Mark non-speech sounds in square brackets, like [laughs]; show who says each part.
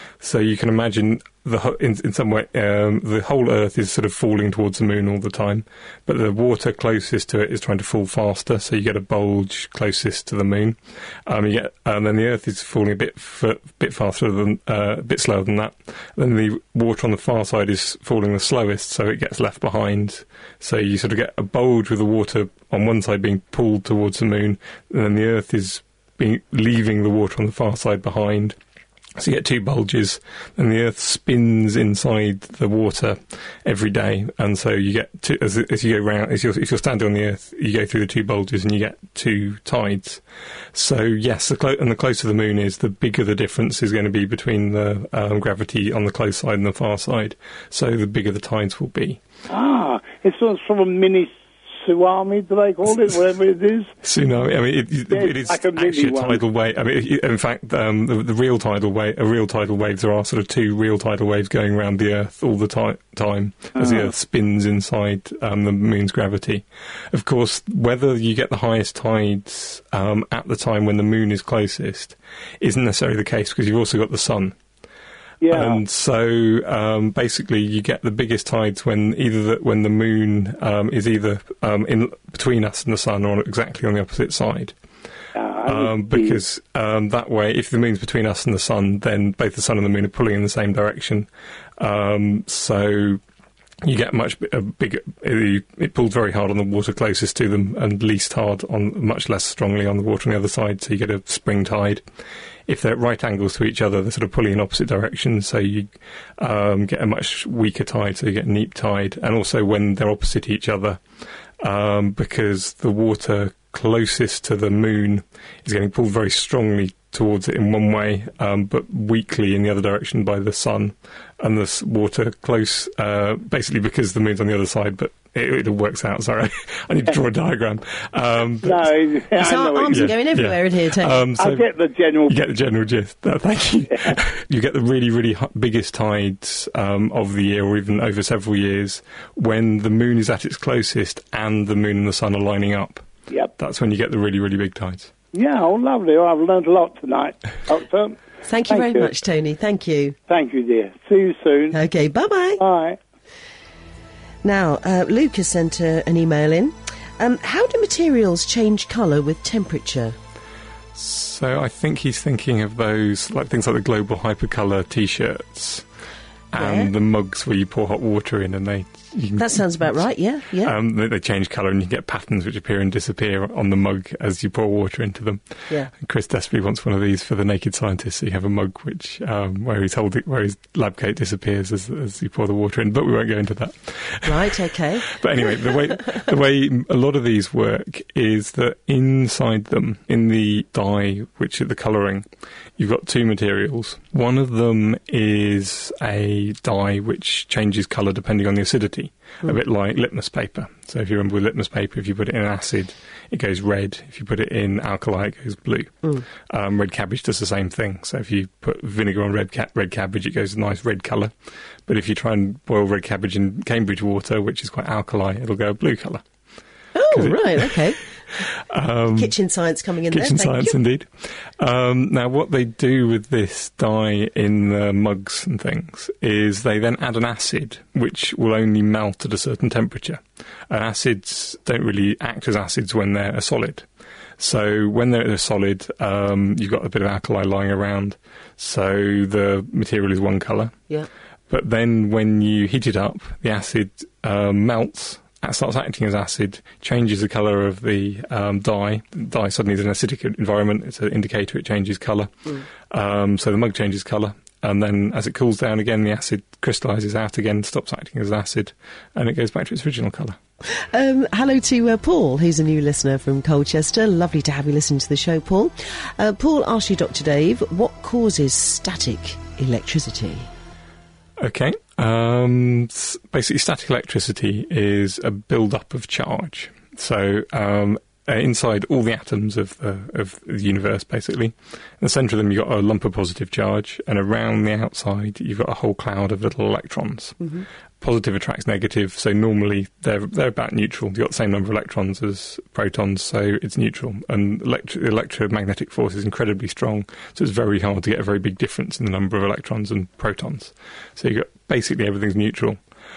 Speaker 1: So you can imagine the in, in some way um, the whole Earth is sort of falling towards the moon all the time, but the water closest to it is trying to fall faster. So you get a bulge closest to the moon. Um, get, and then the Earth is falling a bit f- bit faster than uh, a bit slower than that. Then the water on the far side is falling the slowest, so it gets left behind. So you sort of get a bulge with the water on one side being pulled towards the moon, and then the Earth is being leaving the water on the far side behind. So you get two bulges, and the Earth spins inside the water every day, and so you get two, as, as you go round. As you're, if you're standing on the Earth, you go through the two bulges, and you get two tides. So yes, the clo- and the closer the Moon is, the bigger the difference is going to be between the um, gravity on the close side and the far side. So the bigger the tides will be.
Speaker 2: Ah, it's sort of a mini tsunami, do they call it, whatever it is? [laughs]
Speaker 1: Tsunami. I mean, it, it,
Speaker 2: Yeah, it's like
Speaker 1: actually a
Speaker 2: one.
Speaker 1: tidal wave. I mean, in fact, um, the, the real tidal wave, a real tidal wave. There are sort of two real tidal waves going around the Earth all the ti- time as the
Speaker 2: Ah.
Speaker 1: Earth spins inside um, the Moon's gravity. Of course, whether you get the highest tides um, at the time when the Moon is closest isn't necessarily the case because you've also got the Sun.
Speaker 2: Yeah.
Speaker 1: And so um, basically, you get the biggest tides when either the, when the moon um, is either um, in between us and the sun, or exactly on the opposite side.
Speaker 2: Ah,
Speaker 1: Um, because um, that way, if the moon's between us and the sun, then both the sun and the moon are pulling in the same direction. Um, so you get much a bigger. It, it pulls very hard on the water closest to them, and least hard on much less strongly on the water on the other side. So you get a spring tide. If they're at right angles to each other, they're sort of pulling in opposite directions. So you um, get a much weaker tide. So you get a neap tide, and also when they're opposite each other, um, because the water closest to the moon is getting pulled very strongly towards it in one way, um, but weakly in the other direction by the sun, and the water close, uh, basically because the moon's on the other side, but It, it works out. Sorry, [laughs] I need to draw a diagram. Um, but-
Speaker 2: No, [laughs] I
Speaker 3: His
Speaker 2: know
Speaker 3: ar-
Speaker 2: what
Speaker 3: arms are going everywhere in here, Tony.
Speaker 1: Um,
Speaker 2: I
Speaker 1: so
Speaker 2: get the general.
Speaker 1: you get the general gist. [laughs] No, thank you. you get the really, really biggest tides um, of the year, or even over several years, when the moon is at its closest and the moon and the sun are lining up.
Speaker 2: Yep.
Speaker 1: That's when you get the really, really big tides.
Speaker 2: Yeah, oh, lovely. Oh, I've learned a lot tonight. [laughs] Doctor,
Speaker 3: Thank you
Speaker 2: thank
Speaker 3: very
Speaker 2: you.
Speaker 3: much, Tony. Thank you.
Speaker 2: thank you, dear. See you soon.
Speaker 3: Okay, bye bye.
Speaker 2: Bye.
Speaker 3: Now, uh, Luke has sent uh, an email in. Um, how do materials change colour with temperature?
Speaker 1: So I think he's thinking of those, like things like the global hypercolour T-shirts and
Speaker 3: Yeah.
Speaker 1: the mugs where you pour hot water in, and they you can,
Speaker 3: That sounds about right, yeah? Yeah.
Speaker 1: Um, they, they change colour and you get patterns which appear and disappear on the mug as you pour water into them.
Speaker 3: Yeah.
Speaker 1: And Chris desperately wants one of these for the naked scientist. So you have a mug which um, where he's holding where his lab coat disappears as, as you pour the water in. But we won't go into that.
Speaker 3: right, okay. [laughs]
Speaker 1: But anyway, the way the way a lot of these work is that inside them, in the dye, which is the colouring, you've got two materials. One of them is a dye which changes colour depending on the acidity, a bit like litmus paper. So if you remember with litmus paper, if you put it in acid, it goes red. If you put it in alkali, it goes blue. Um, red cabbage does the same thing. So if you put vinegar on red ca- red cabbage, it goes a nice red colour. But if you try and boil red cabbage in Cambridge water, which is quite alkali, it'll go a blue colour.
Speaker 3: Oh, right, okay. [laughs] Kitchen science coming in
Speaker 1: Um, Kitchen
Speaker 3: there.
Speaker 1: Science,
Speaker 3: you.
Speaker 1: indeed. Um, now, what they do with this dye in the mugs and things is they then add an acid which will only melt at a certain temperature. And acids don't really act as acids when they're a solid. So when they're a solid, um, you've got a bit of alkali lying around. So the material is one colour.
Speaker 3: Yeah.
Speaker 1: But then when you heat it up, the acid um, melts, it starts acting as acid, changes the colour of the um, dye. The dye suddenly is in an acidic environment. It's an indicator it changes colour. Um, so the mug changes colour. And then as it cools down again, the acid crystallises out again, stops acting as acid, and it goes back to its original colour.
Speaker 3: Um, hello to uh, Paul, who's a new listener from Colchester. Lovely to have you listen to the show, Paul. Uh, Paul asks you, Dr. Dave, what causes static electricity?
Speaker 1: Okay. Um, basically, static electricity is a build-up of charge. So um, uh, inside all the atoms of the of the universe, basically, in the centre of them you've got a lump of positive charge, and around the outside you've got a whole cloud of little electrons. Positive attracts negative, so normally they're they're about neutral. You've got the same number of electrons as protons, so it's neutral. And the electromagnetic force is incredibly strong, so it's very hard to get a very big difference in the number of electrons and protons. So you've got basically everything's neutral.